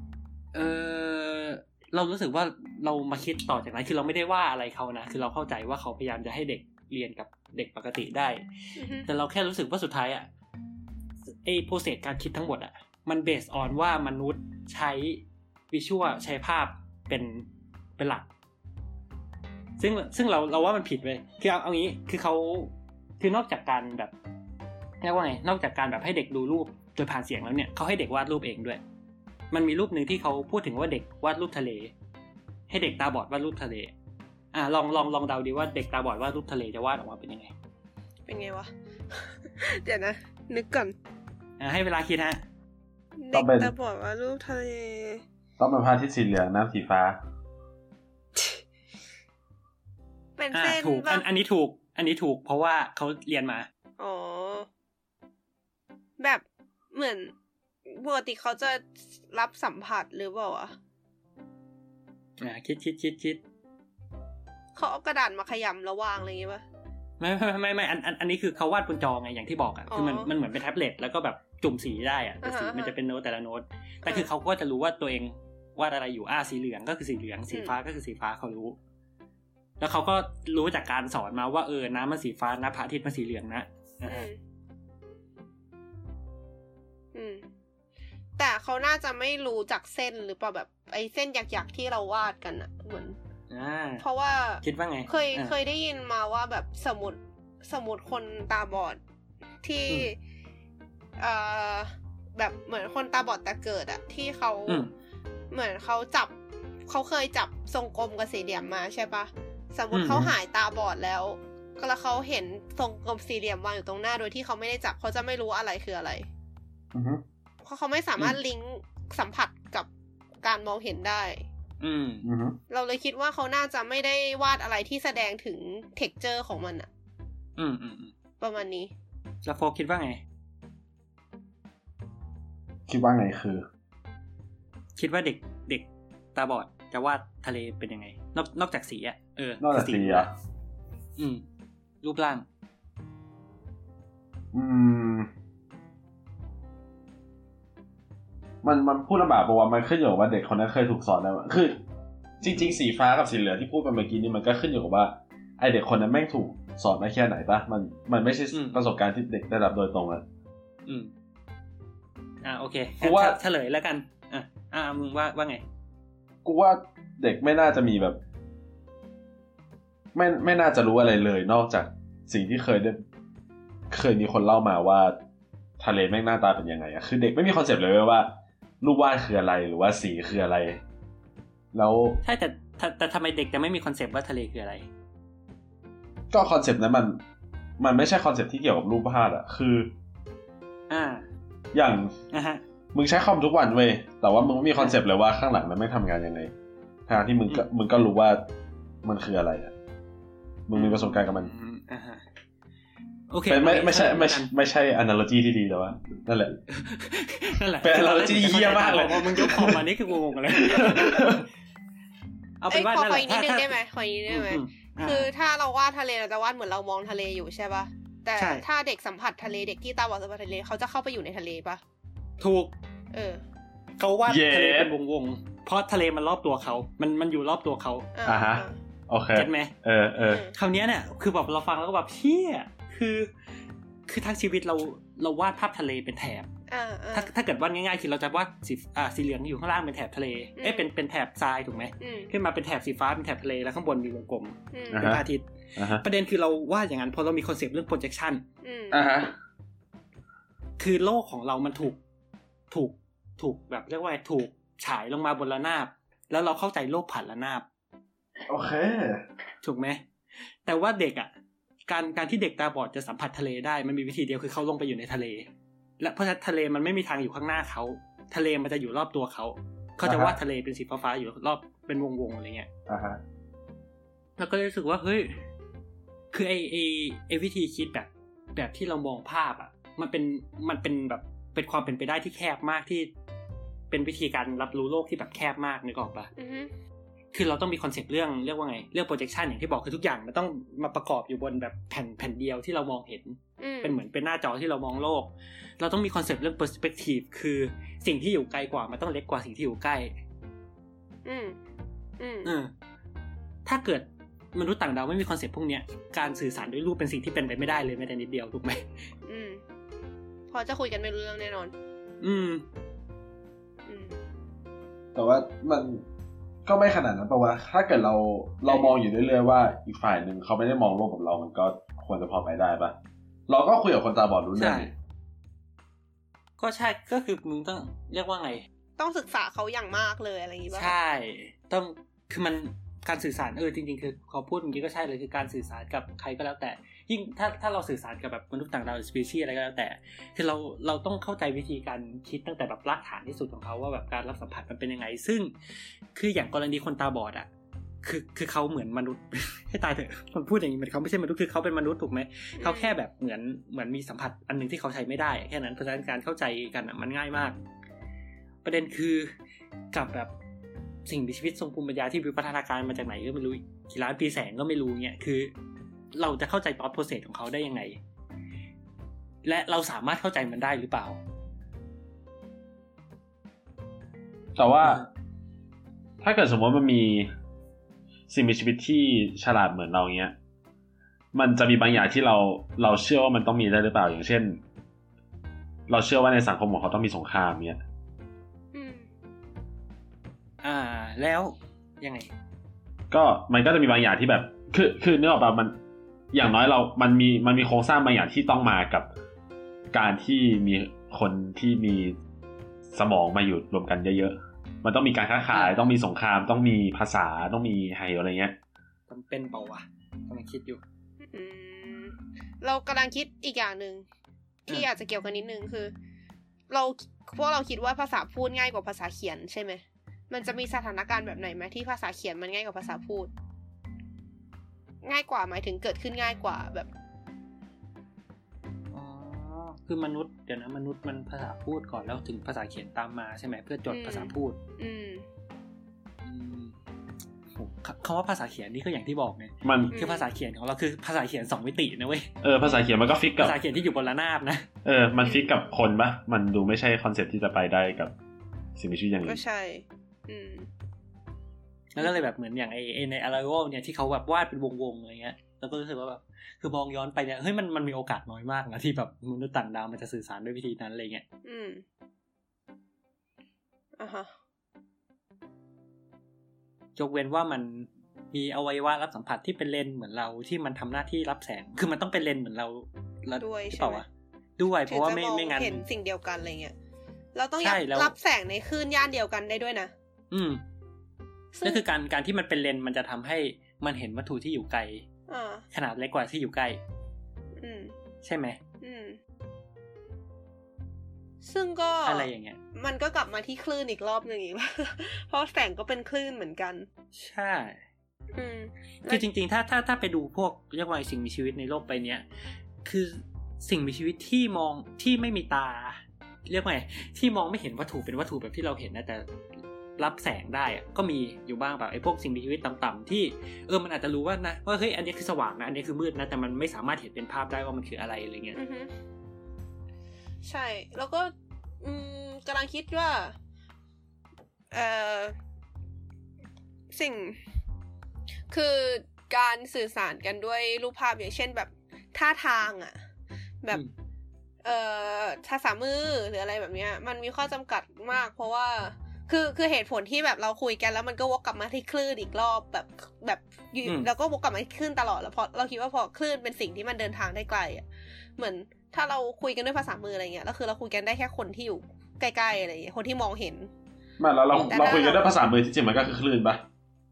เออเรารู้สึกว่าเรามาคิดต่อจากนั้นคือเราไม่ได้ว่าอะไรเขานะ คือเราเข้าใจว่าเขาพยายามจะให้เด็กเรียนกับเด็กปกติได้ อือฮึ แต่เราแค่รู้สึกว่าสุดท้ายอะไอ้โปรเซสการคิดทั้งหมดอะมันเบสออนว่ามนุษย์ใช้วิชวลใช้ภาพเป็นเป็นหลัก ซึ่งซึ่งเราเราว่ามันผิดเลยคือเอาเอางี้คือเขาคือนอกจากการแบบเรียกว่าไงนอกจากการแบบให้เด็กดูรูปโดยผ่านเสียงแล้วเนี่ยเขาให้เด็กวาดรูปเองด้วย มันมีรูปหนึ่งที่เขาพูดถึงว่าเด็กวาดรูปทะเล ให้เด็กตาบอดวาดรูปทะเล อ่าลองลองลองเดาดีว่าเด็กตาบอดวาดรูปทะเลจะวาดออกมาเป็นยังไง เป็นไงวะ เดี๋ยวนะ นึกก่อน อ่าให้เวลาคิดฮะ ต้ เด็ อง ก เป็น ตาบอดว่ารูปทะเล ต้องเป็นผ้าที่สีเหลืองน้ำสีฟ้า เป็น อ่า เส้น ถูกอั ปะ นอันนี้ถูก อันนี้ถูก เพราะว่าเขาเรียนมา อ๋อ แบบเหมือนปกติเขาจะรับสัมผัสหรือเปล่าวะ อ่าคิดคิดคิดคิด เขาเอากระดาษมาขยำแล้ววางอะไรอย่างเงี้ยปะ ไม่ไม่ไม่ไม่อันอันอันนี้คือเขาวาดบนจอไงอย่างที่บอกอ่ะคือมัน อ๋อ มันเหมือนเป็นแท็บเล็ตแล้วก็แบบจุ่มสีได้อ่ะแต่สี อ่าฮะ มันจะเป็นโน้ตแต่ละโน้ตแต่ อ่า คือเขาก็จะรู้ว่าตัวเองวาดอะไรอยู่อ่าสีเหลืองก็คือสีเหลืองสีฟ้าก็คือสีฟ้าเขารู้ แล้วเขาก็รู้จากการสอนมาว่าเออน้ำมันสีฟ้านะพระอาทิตย์มันสีเหลืองนะ อื อ่าม อืม แต่เขาน่าจะไม่รู้จากเส้นหรือเปล่าแบบ ไอ้เส้นหยักๆที่เราวาดกันอะเหมือน อ่า เพราะว่า คิดว่าไง เคย อ่า เคยได้ยินมาว่าแบบสมมุดสมมุดคนตาบอดที่ อืม เอ่อแบบเหมือนคนตาบอดแต่เกิดอะที่เขา อืม เหมือนเขาจับเขาเคยจับทรงกลมกับสี่เหลี่ยมมาใช่ปะสมมติ อืม เขาหายตาบอดแล้ว ก็แล้วเขาเห็นทรงกลมสี่เหลี่ยมวางอยู่ตรงหน้าโดยที่เขาไม่ได้จับเขาจะไม่รู้ว่าอะไรคืออะไร อือฮึ เพราะเขาไม่สามารถลิงก์สัมผัสกับการมองเห็นได้ อืม อือฮึ เราเลยคิดว่าเขาน่าจะไม่ได้วาดอะไรที่แสดงถึงเท็กเจอร์ของมันอะ อืมอืมอืม ประมาณนี้ แล้วโฟคิดว่าไง คิดว่าไงคือ คิดว่าเด็กเด็กตาบอดจะวาดทะเลเป็นยังไง นอกนอกจากสีอะเออน อกจากสีเหรอ อืม รูปร่าง อืม มันมันพูดลำบากปะว่ามันขึ้นอยู่กับว่าเด็กคนนั้นเคยถูกสอนอะไรมาคือ จริง ๆ สีฟ้ากับสีเหลืองที่พูดไปเมื่อกี้นี่มันก็ขึ้นอยู่กับว่าไอเด็กคนนั้นแม่งถูกสอนมาแค่ไหนปะมันมันไม่ใช่ อืม ประสบการณ์ที่เด็กได้รับโดยตรงอะ อืม อ่าโอเค กูว่า เฉลยแล้วกัน อ่ะอ่ามึงว่าว่าไง กูว่าเด็กไม่น่าจะมีแบบ ไม่ไม่น่าจะรู้อะไรเลย นอกจากสิ่งที่เคยได้เคยมีคนเล่ามาว่า ทะเลแม่งหน้าตาเป็นยังไงอะคือเด็กไม่มีคอนเซปต์เลยเว้ยว่ารูปวาดคืออะไรหรือว่าสีคืออะไร แล้ว ใช่แต่แต่แต่ทำไมเด็กจะไม่มีคอนเซปต์ว่าทะเลคืออะไร ก็คอนเซปต์นั้นมัน มันไม่ใช่คอนเซปต์ที่เกี่ยวกับรูปวาดอะคือ อ่า อย่าง อ่ะฮะ มึงใช้คอมทุกวันเว้ยแต่ว่ามึงไม่มีคอนเซปต์เลยว่าข้างหลังมันไม่งทำงานยังไงทางที่มึงก็มึงก็รู้ว่ามันคืออะไรอะมึงมีประสบการณ์กับมัน อือ่าฮะโอเค ไม่ไม่ไม่ใช่ไม่ เฉ ใช่ ลยแล้วกัน ไม่ใช่ analogy ที่ดีแต่ว่านั่ นแหละ นั่นแหละ เป็นเราที่เหี้ยมากเลย พอมึงยกคอมมานี่คืองงเลย เอาเป็นเอ้ย ว่า ขอ นั่นแหขอ ละ อีกนิดนึงได้ ไหมขออีกนิดนึงได้ไหม อืมอืม คือา ถ้าเราวาดทะเลเราจะวาดเหมือนเรามองทะเลอยู่ใช่ปะแต่ ใช่ ถ้าเด็กสัมผัสทะเลเด็กที่ตาบอดสัมผัสทะเลเขาจะเข้าไปอยู่ในทะเลปะ ถูก เออ เขาวาดทะเล Yes เป็นวงวงๆเพราะทะเลมันรอบตัวเขา มันมันอยู่รอบตัวเขา อ่า อ่าฮะ โอเค เก็ตไหม เออเออ คำนี้ยเนี่ย คือแบบเราฟังแล้วก็แบบเชี่ยคือ คือทั้งชีวิตเราเราวาดภาพทะเลเป็นแถบ อ่าอ่า ถ้าถ้าเกิดวาดง่ายๆคือเราจะวาดสีอ่าสีเหลืองอยู่ข้างล่างเป็นแถบทะเล เอ้ย อืม เป็นเป็นแถบทรายถูกไหม อืม ขึ้นมาเป็นแถบสีฟ้าเป็นแถบทะเลแล้วข้างบนมีวงกลม อืม อ่า เป็นพฮะระอาทิตย์ อ่าฮะ ประเด็นคือเราวาดอย่างนั้นเพราะเรามีคอนเซปต์เรื่อง projection อืม อ่าฮะ คือโลกของเรามันถูกถูกถูกแบบเรียกว่าถูกฉายลงมาบนระนาบ แล้วเราเข้าใจโลกผ่านระนาบ โอเค ถูกไหมแต่ว่าเด็กอ่ะ การการที่เด็กตาบอดจะสัมผัสทะเลได้มันมีวิธีเดียวคือเขาลงไปอยู่ในทะเล และเพราะฉะนั้นทะเลมันไม่มีทางอยู่ข้างหน้าเขา ทะเลมันจะอยู่รอบตัวเขาเขาจะ อ่าฮะ วาดทะเลเป็นสีฟ้าๆอยู่รอบเป็นวงๆอะไรเงี้ย อ่าฮะ แล้วก็เลยรู้สึกว่าเฮ้ย คือไอไอไอวิธีคิดแบบแบบที่เรามองภาพอะ มันเป็นมันเป็นแบบเป็นความเป็นไปได้ที่แคบมากที่ เป็นวิธีการรับรู้โลกที่แบบแคบมากนึกออกปะ อือฮึ คือเราต้องมีคอนเซปต์เรื่องเรียกว่าไง เรื่อง projection อย่างที่บอกคือทุกอย่างมันต้องมาประกอบอยู่บนแบบแผ่นแผ่นเดียวที่เรามองเห็น เป็นเหมือนเป็นหน้าจอที่เรามองโลก เราต้องมีคอนเซปต์เรื่อง perspective คือสิ่งที่อยู่ไกลกว่ามันต้องเล็กกว่าสิ่งที่อยู่ใกล้ อืมอืม เออถ้าเกิดมนุษย์ต่างดาวไม่มีคอนเซปต์พวกเนี้ยการสื่อสารด้วยรูปเป็นสิ่งที่เป็นไปไม่ได้เลยแม้แต่นิดเดียวถูกไหม อืมพอจะคุยกันไม่รู้เรื่องแน่นอน อืม อืม แต่ว่ามันก็ไม่ขนาดนั้นปะวะถ้าเกิดเราเรามองอยู่เรื่อยๆว่าอีกฝ่ายหนึ่งเขาไม่ได้มองโลกแบบเรา มันก็ควรจะพอไปได้ปะเราก็คุยกับคนตาบอดรู้เรื่อง ใช่ นี่ ก็ใช่ก็คือมึงต้องเรียกว่าไง ต้องศึกษาเขาอย่างมากเลยอะไรอย่างงี้ป่ะ ใช่ ต้อง คือมัน การสื่อสาร เออ จริงๆ คือขอพูดเมื่อกี้ก็ใช่เลย คือการสื่อสารกับใครก็แล้วแต่ ยิ่ง ถ้า ถ้าเราสื่อสารกับแบบมนุษย์ต่างดาวสปีชีส์อะไรก็แล้วแต่ คือเรา เราต้องเข้าใจวิธีการคิดตั้งแต่แบบรากฐานที่สุดของเขาว่าแบบการรับสัมผัสมันเป็นยังไง ซึ่ง คืออย่างกรณีคนตาบอดอะคือ คือเขาเหมือนมนุษย์ ให้ตายเถอะมันพูดอย่างนี้เหมันเขาไม่ใช่มนุษย์ คือเขาเป็นมนุษย์ถูกไหม เขาแค่แบบเหมือนเหมือนมีสัมผัสอันหนึ่งที่เขาใช้ไม่ได้แค่นั้นเพราะฉะนั้นการเข้าใจกันอะมันง่ายมาก ประเด็นคือกับแบบสิ่งมีชีวิตทรงภูมิปัญญาที่วิวัฒนาการมาจากไหนก็ไม่รู้กี่ล้านปีแสงก็ไม่รู้เนี่ยคือ เราจะเข้าใจตอนโปรเซสของเขาได้ยังไง และเราสามารถเข้าใจมันได้หรือเปล่า แต่ว่า อืม ถ้าเกิดสมมติมันมีสิ่งมีชีวิตที่ฉลาดเหมือนเราเนี้ย มันจะมีบางอย่างที่เราเราเชื่อว่ามันต้องมีได้หรือเปล่าอย่างเช่น เราเชื่อว่าในสังคมของเขาต้องมีสงครามเนี้ย อืม อ่า แล้วยังไง ก็มันก็จะมีบางอย่างที่แบบ คือคือเนื้อออกมามันอย่างน้อยเรา มันมีมันมีโครงสร้างบางอย่างที่ต้องมากับการที่มีคนที่มีสมองมาอยู่รวมกันเยอะๆ มันต้องมีการค้าขาย อืม ต้องมีสงคราม ต้องมีภาษาต้องมีไฮอะไรเงี้ย จำเป็นเปล่าวะกำลังคิดอยู่ อืมเรากำลังคิดอีกอย่างหนึ่งที่ อ่ะ อาจจะเกี่ยวกันนิดนึงคือ เราพวกเราคิดว่าภาษาพูดง่ายกว่าภาษาเขียนใช่ไหมมันจะมีสถานการณ์แบบไหนไหมที่ภาษาเขียนมันง่ายกว่าภาษาพูด ง่ายกว่าหมายถึงเกิดขึ้นง่ายกว่าแบบ อ๋อคือมนุษย์เดี๋ยวนะมนุษย์มันภาษาพูดก่อนแล้วถึงภาษาเขียนตามมาใช่ไหมเพื่อจด อืม ภาษาพูด อืม อืมโหคคำว่าภาษาเขียนนี่ก็อย่างที่บอกไง มัน อืม คือภาษาเขียนของเราคือภาษาเขียนสองมิตินะเว้ย เออ ภาษาเขียนมันก็ฟิกกับ ภาษาเขียนที่อยู่บนระนาบนะ เออ มันฟิกกับคนปะมันดูไม่ใช่คอนเซ็ปต์ที่จะไปได้กับสิ่งมีชีวิตอย่าง ก็ อื่น ใช่ อืม แล้วก็เลยแบบเหมือนอย่างไอไอ้ในอาราวเนี่ยที่เขาแบบวาดเป็นวงๆอะไรเงี้ยแล้วก็รู้สึกว่าแบบคือมองย้อนไปเนี่ยเฮ้ยมันมันมีโอกาสน้อยมากนะที่แบบมนุษย์ต่างดาวมันจะสื่อสารด้วยวิธีนั้นอะไรเงี้ย อืมอ่ะฮะ ยกเว้นว่ามันมีอวัยวะรับสัมผัสที่เป็นเลนส์เหมือนเราที่มันทำหน้าที่รับแสง คือมันต้องเป็นเลนส์เหมือนเราแล้ว ด้วย หรือ ใช่ เปล่า ไหม วะด้วยเพ ถึ ราะ ง ว่า จะ ไม่ มอง ไม่งั้น เห็นสิ่งเดียวกันอะไรเงี้ย เราต้อง ใช่แล้ว รับแสงในคลื่นย่านเดียวกันได้ด้วยนะ อืม ซึ่ง ก็คือการการที่มันเป็นเลนส์มันจะทำให้มันเห็นวัตถุที่อยู่ไกล อ่า ขนาดเล็กกว่าที่อยู่ใกล้ อืม ใช่ไหม อืม ซึ่งก็ อะไรอย่างเงี้ย มันก็กลับมาที่คลื่นอีกรอบหนึ่งอีกแล้ว เพรา ะแสงก็เป็นคลื่นเหมือนกัน ใช่ อืม คือจริงๆ ถ้าถ้าถ้าไปดูพวกเรียกว่าสิ่งมีชีวิตในโลกใบเนี้ยคือสิ่งมีชีวิตที่มองที่ไม่มีตา เรียกว่าไงที่มองไม่เห็นวัตถุเป็นวัตถุแบบที่เราเห็นนะแต่รับแสงได้อะก็มีอยู่บ้างแบบไอ้พวกสิ่งมีชีวิตต่ำๆที่เออมันอาจจะรู้ว่านะว่าเฮ้ยอันนี้คือสว่างนะอันนี้คือมืดนะแต่มันไม่สามารถเห็นเป็นภาพได้ว่ามันคืออะไรอะไรเงี้ย อือฮึใช่ แล้วก็ อืมกำลังคิดว่า เอ่อ สิ่ง คือการสื่อสารกันด้วยรูปภาพอย่างเช่นแบบท่าทางอะแบบ อืม เอ่อภาษามือหรืออะไรแบบเนี้ย มันมีข้อจำกัดมาก เพราะว่า คือคือเหตุผลที่แบบเราคุยกันแล้วมันก็วกกลับมาที่คลื่นอีกรอบแบบแบบอยู่แล้วก็วกกลับมาที่คลื่นตลอดแล้วเพราะเราคิดว่าพอคลื่นเป็นสิ่งที่มันเดินทางได้ไกลอะเหมือนถ้าเราคุยกันด้วยภาษามืออะไรเงี้ยแล้วคือเราคุยกันได้แค่คนที่อยู่ใกล้ๆอะไรอย่างเงี้ยคนที่มองเห็น ไมาแล้วเรา แต่ เรา ถ้า คุยกันด้วยภาษามือที่จริงมันก็คือคลื่นปะ